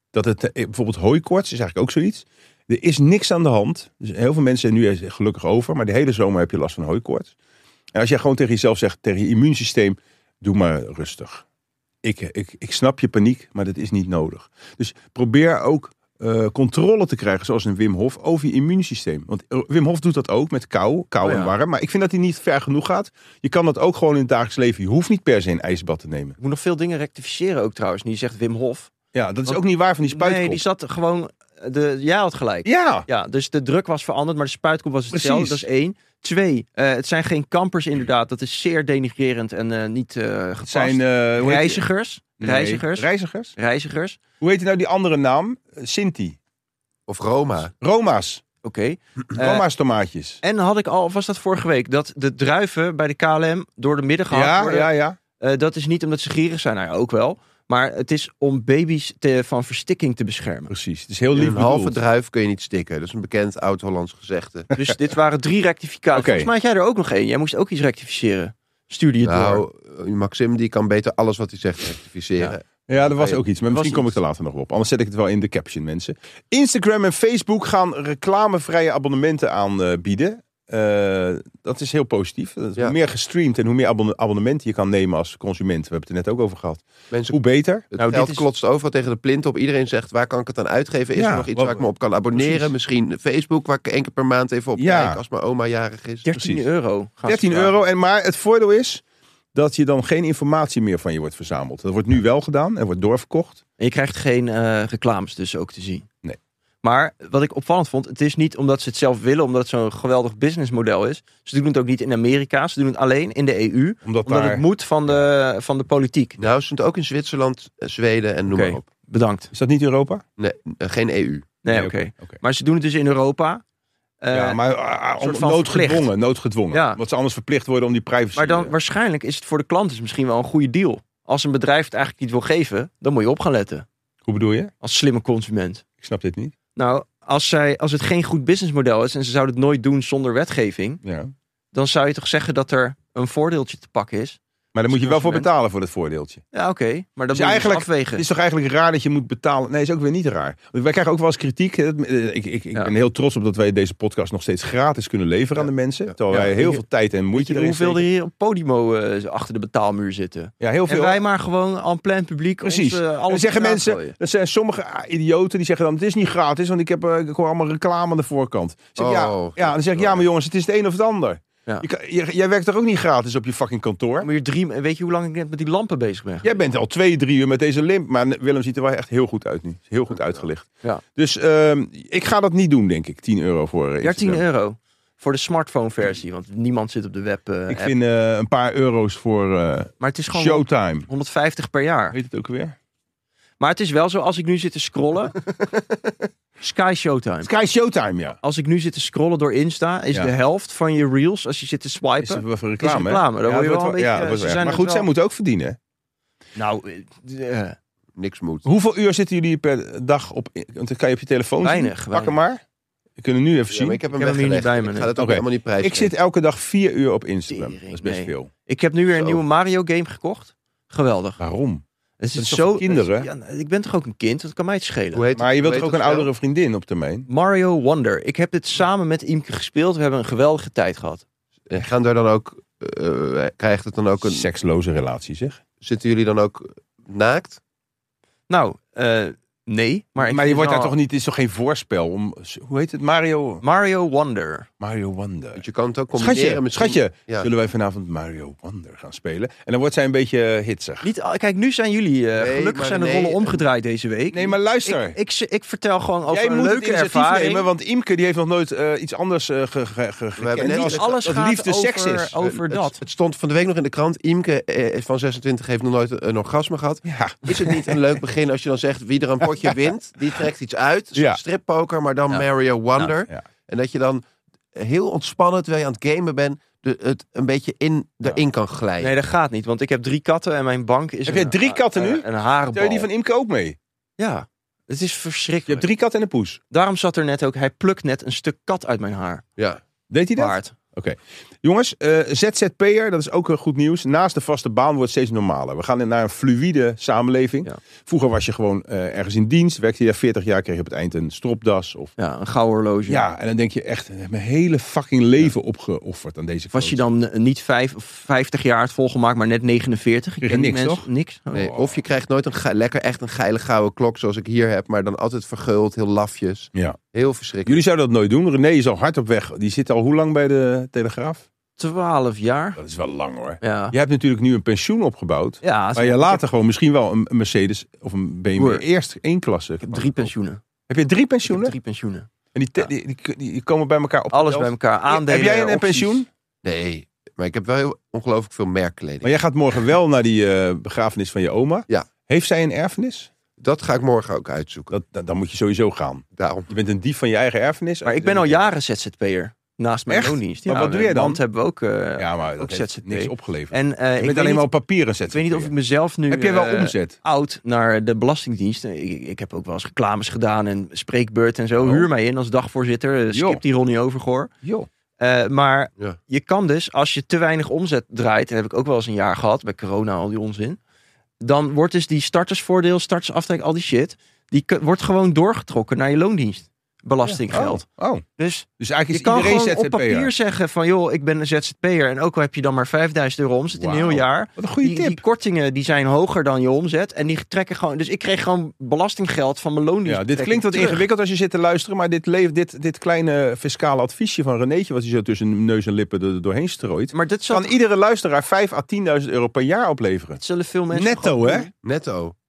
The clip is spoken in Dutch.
Dat het, eh, bijvoorbeeld hooikoorts is eigenlijk ook zoiets. Er is niks aan de hand. Dus heel veel mensen, nu is het gelukkig over, maar de hele zomer heb je last van hooikoorts. En als jij gewoon tegen jezelf zegt, tegen je immuunsysteem, doe maar rustig. Ik, eh, ik, ik snap je paniek, maar dat is niet nodig. Dus probeer ook eh, controle te krijgen, zoals een Wim Hof, over je immuunsysteem. Want eh, Wim Hof doet dat ook met kou, kou Oh ja. en warm. Maar ik vind dat hij niet ver genoeg gaat. Je kan dat ook gewoon in het dagelijks leven. Je hoeft niet per se een ijsbad te nemen. Ik moet nog veel dingen rectificeren ook trouwens. Nu je zegt Wim Hof. Ja, dat is Want- ook niet waar van die Nee, spuitkop. die zat gewoon... eh, De, jij had gelijk. Ja, Ja, dus de druk was veranderd, maar de spuitkop was hetzelfde. Precies. Dat is één. Twee, eh, het zijn geen kampers inderdaad. Dat is zeer denigrerend en eh, niet eh gepast. het zijn... eh, hoe heet die- reizigers. Nee, Reizigers. Reizigers? Reizigers. Hoe heet die nou die andere naam? Eh, Sinti. Of Roma. Roma's. Oké. Eh, Roma's tomaatjes. en had ik al, of was dat vorige week, dat de druiven bij de KLM door de midden gehakt Ja, worden. ja, ja. Eh, dat is niet omdat ze gierig zijn, nou ja, ook wel. Maar het is om baby's te- van verstikking te beschermen. Precies. Het is heel In lief een halve bedoeld. druif kun je niet stikken. Dat is een bekend oud-Hollands gezegde. Dus dit waren drie rectificaties. Oké. Volgens mij had jij er ook nog één. Jij moest ook iets rectificeren. Stuurde je het door. Nou, eh, Maxim die kan beter alles wat hij zegt rectificeren. Ja, er was Ja, ook iets, maar was misschien kom ik iets. er later nog op. Anders zet ik het wel in de caption, mensen. Instagram en Facebook gaan reclamevrije abonnementen aanbieden. Eh, dat is heel positief. Dat is Ja. Hoe meer gestreamd en hoe meer abonne- abonnementen je kan nemen als consument. We hebben het er net ook over gehad. Mensen, Hoe beter. het Nou, dit geld is- klotst overal tegen de plint op. Iedereen zegt, waar kan ik het aan uitgeven? Is Ja, er nog iets wat- waar ik me op kan abonneren? Precies. Misschien Facebook, waar ik één keer per maand even op Ja. kijk als mijn oma jarig is. 13 precies. euro. gaan ze 13 vragen. euro. En maar het voordeel is dat je dan geen informatie meer van je wordt verzameld. Dat wordt nu wel gedaan en wordt doorverkocht. En je krijgt geen eh, reclames dus ook te zien. Nee. Maar wat ik opvallend vond, het is niet omdat ze het zelf willen, omdat het zo'n geweldig businessmodel is. Ze doen het ook niet in Amerika, ze doen het alleen in de EU. Omdat, Omdat daar... het moet van de, van de politiek. Nou, ze zijn het ook in Zwitserland, eh, Zweden en noem Oké. maar op. Bedankt. Is dat niet Europa? Nee, eh, geen EU. Nee, oké. Maar ze doen het dus in Europa. Eh, ja, maar ah, soort om- van noodgedwongen. verplicht. noodgedwongen. Ja. Want ze anders verplicht worden om die privacy... maar dan eh, waarschijnlijk is het voor de klant dus misschien wel een goede deal. Als een bedrijf het eigenlijk niet wil geven, dan moet je op gaan letten. Hoe bedoel je? Als slimme consument. Ik snap dit niet. Nou, als, zij, als het geen goed businessmodel is en ze zouden het nooit doen zonder wetgeving, Ja. dan zou je toch zeggen dat er een voordeeltje te pakken is. Maar daar moet je wel voor Consument. betalen voor dat voordeeltje. Ja, oké. Maar dat Dus moet je dus eigenlijk afwegen. Het is toch eigenlijk raar dat je moet betalen? Nee, is ook weer niet raar. Want Wij krijgen ook wel eens kritiek. hè, dat- eh, Ik, ik, ik Ja. ben heel trots op dat wij deze podcast nog steeds gratis kunnen leveren aan de mensen. Terwijl Ja. wij heel veel tijd en moeite erin Hoeveel er steken. hier op Podimo eh, achter de betaalmuur zitten. Ja, heel veel. En wij maar gewoon aan plein publiek Precies. ons, eh, alles Dan zeggen eraan mensen, gooien. dat zijn sommige ah, idioten die zeggen dan, het is niet gratis, want ik, heb, eh, ik hoor allemaal reclame aan de voorkant. Ik Zeg, ja, Oh, ja, dan zeg ik, ja, maar jongens, het is het een of het ander. Ja. Je kan- je- jij werkt toch ook niet gratis op je fucking kantoor? Dan moet je drie, weet je hoe lang ik net met die lampen bezig ben? Jij bent al twee, drie uur met deze limp. Maar Willem ziet er wel echt heel goed uit nu. Is Heel goed uitgelicht. Ja. Dus ehm, ik ga dat niet doen, denk ik. 10 euro voor eh, Ja, 10 Instagram. euro. Voor de smartphone versie, want niemand zit op de web. eh, Ik app. vind eh, een paar euro's voor eh, maar het is gewoon Showtime. 150 per jaar. Weet het ook weer? Maar het is wel zo, als ik nu zit te scrollen. Sky Showtime. Sky Showtime, ja. Als ik nu zit te scrollen door Insta, is Ja. de helft van je reels, als je zit te Is het swipen. wel voor reclame? hè? reclame, dan Ja, word je dat wel wordt een ja, beetje- dat wordt ze erg. zijn Maar er goed, zij wel- moeten ook verdienen. hè? Nou, eh, eh, Niks moet. Hoeveel uur zitten jullie per dag op? Want dan kan je op je telefoon Weinig, zien. Pak weinig. hem maar. We kunnen nu even Ja, zien. maar ik ik, heb hem Ik heb hem weggelegd. hier niet bij me, Ik nee. ga dat ook Oké. helemaal niet prijzen. zit elke dag vier uur op Instagram. Tering, dat is best nee. veel. ik heb nu weer een Zo. nieuwe Mario game gekocht. Geweldig. Waarom? Het Dat is is toch zo. voor kinderen? Ja, nou, ik ben toch ook een kind, dat kan mij het schelen. Hoe heet Maar je hoe wilt heet toch ook een dat spel? oudere vriendin op termijn? Mario Wonder. Ik heb dit samen met Imke gespeeld. We hebben een geweldige tijd gehad. En nou? gaan daar dan ook, eh, krijgt het dan ook een, Seksloze relatie, zeg. zitten jullie dan ook naakt? Nou, eh, nee. Maar, ik Maar je vind wordt daar wel- toch niet, het is toch geen voorspel om, hoe heet het, Mario, Mario Wonder. Mario Wonder. Want je kan het ook combineren Schatje, misschien. schatje, Ja. zullen wij vanavond Mario Wonder gaan spelen? En dan wordt zij een beetje eh, hitsig. Niet, al- kijk, nu zijn jullie. eh, Nee, gelukkig maar zijn de nee, rollen eh, omgedraaid deze week. Nee, maar luister. Ik, ik, ik vertel gewoon over Jij een moet het leuke initiatief ervaring. nemen, want Imke die heeft nog nooit eh, iets anders eh ge, ge, ge, We hebben gekend net als- alles dat liefde over, seks is. over Eh, Het- dat. Het, stond van de week nog in de krant. Imke eh, van 26 heeft nog nooit een orgasme gehad. Ja. Is het niet een leuk begin als je dan zegt wie er een potje wint, die trekt iets uit. Een soort Ja. Strippoker, maar dan Ja. Mario Wonder. Ja, ja. En dat je dan heel ontspannen terwijl je aan het gamen bent, de, het een beetje in, erin kan glijden. Nee, dat gaat niet, want ik heb drie katten en mijn bank is. Heb een- jij drie katten eh, nu? Een harenbal. Tel je die van Imke ook mee? Ja, het is verschrikkelijk. Je hebt drie katten en een poes. Daarom zat er net ook, hij plukt net een stuk kat uit mijn haar. Ja. Deed hij dat? Paard. Jongens, eh, ZZP'er, dat is ook eh, goed nieuws. Naast de vaste baan wordt het steeds normaler. We gaan naar een fluïde samenleving. Ja. Vroeger was je gewoon eh, ergens in dienst. Werkte je daar 40 jaar, kreeg je op het eind een stropdas. Of... Ja, een gouden horloge. Ja, en dan denk je echt, ik heb mijn hele fucking leven opgeofferd aan deze Was je dan eh, niet vijf, of 50 jaar het volgemaakt, maar net 49? Ik Kreeg je ken die niks, mensen- Niks. Oh. Nee, of je krijgt nooit een ge- lekker echt een geile gouden klok zoals ik hier heb, maar dan altijd verguld, heel lafjes. Ja. Heel verschrikkelijk. Jullie zouden dat nooit doen. René is al hard op weg. Die zit al hoe lang bij de Telegraaf? 12 jaar. Dat is wel lang hoor. Ja. Je hebt natuurlijk nu een pensioen opgebouwd. Ja, Maar je later gewoon misschien wel een een Mercedes of een BMW Broer. eerst één klasse. ik heb drie pensioenen. Heb je drie Ik heb pensioenen? drie pensioenen. En die, te- Ja. die, die, die komen bij elkaar op. Alles bij elkaar. Aandelen. Heb jij een opties. pensioen? Nee, maar ik heb wel heel ongelooflijk veel merkkleding. Maar jij gaat morgen wel naar die eh, begrafenis van je oma. Ja. Heeft zij een erfenis? Dat ga ik morgen ook uitzoeken. Dat, dan, dan moet je sowieso gaan. Daarom. Je bent een dief van je eigen erfenis. Eh, Maar ik ben al jaren ZZP'er. Naast mijn Echt? loondienst. Maar wat doe jij dan? Want hebben we ook. eh, Ja, maar dat ook heeft ZZP. niks opgeleverd. En eh, je ik, bent weet alleen niet, maar op papieren zet. ik weet niet of ik mezelf nu. Heb jij wel eh, omzet? Oud naar de Belastingdienst. Ik, ik heb ook wel eens reclames gedaan en spreekbeurt en zo. Oh. Huur mij in als dagvoorzitter. Eh, Joh. Skip die Ronnie Overgoor. Joh. Eh, maar Ja. je kan dus, als je te weinig omzet draait, en dat heb ik ook wel eens een jaar gehad, bij corona al die onzin, dan wordt dus die startersvoordeel, startersaftrek, al die shit, die k- wordt gewoon doorgetrokken naar je loondienst. Belastinggeld. Oh. oh. Dus Dus je eigenlijk is kan iedereen gewoon op papier ZZP'er. zeggen van, joh, ik ben een ZZP'er en ook al heb je dan maar 5000 euro omzet in een heel Wauw. jaar, Wat een goede die, tip. die kortingen die zijn hoger dan je omzet en die trekken gewoon, dus ik kreeg gewoon belastinggeld van mijn loondienst. Ja, dit klinkt wat ingewikkeld als je zit te luisteren, maar dit, leeft, dit, dit kleine fiscale adviesje van Renéetje, wat hij zo tussen neus en lippen er doorheen strooit, Maar dit kan zal, iedere luisteraar 5 à 10.000 euro per jaar opleveren. dit zullen veel mensen Netto, gewoon hè? doen. Netto.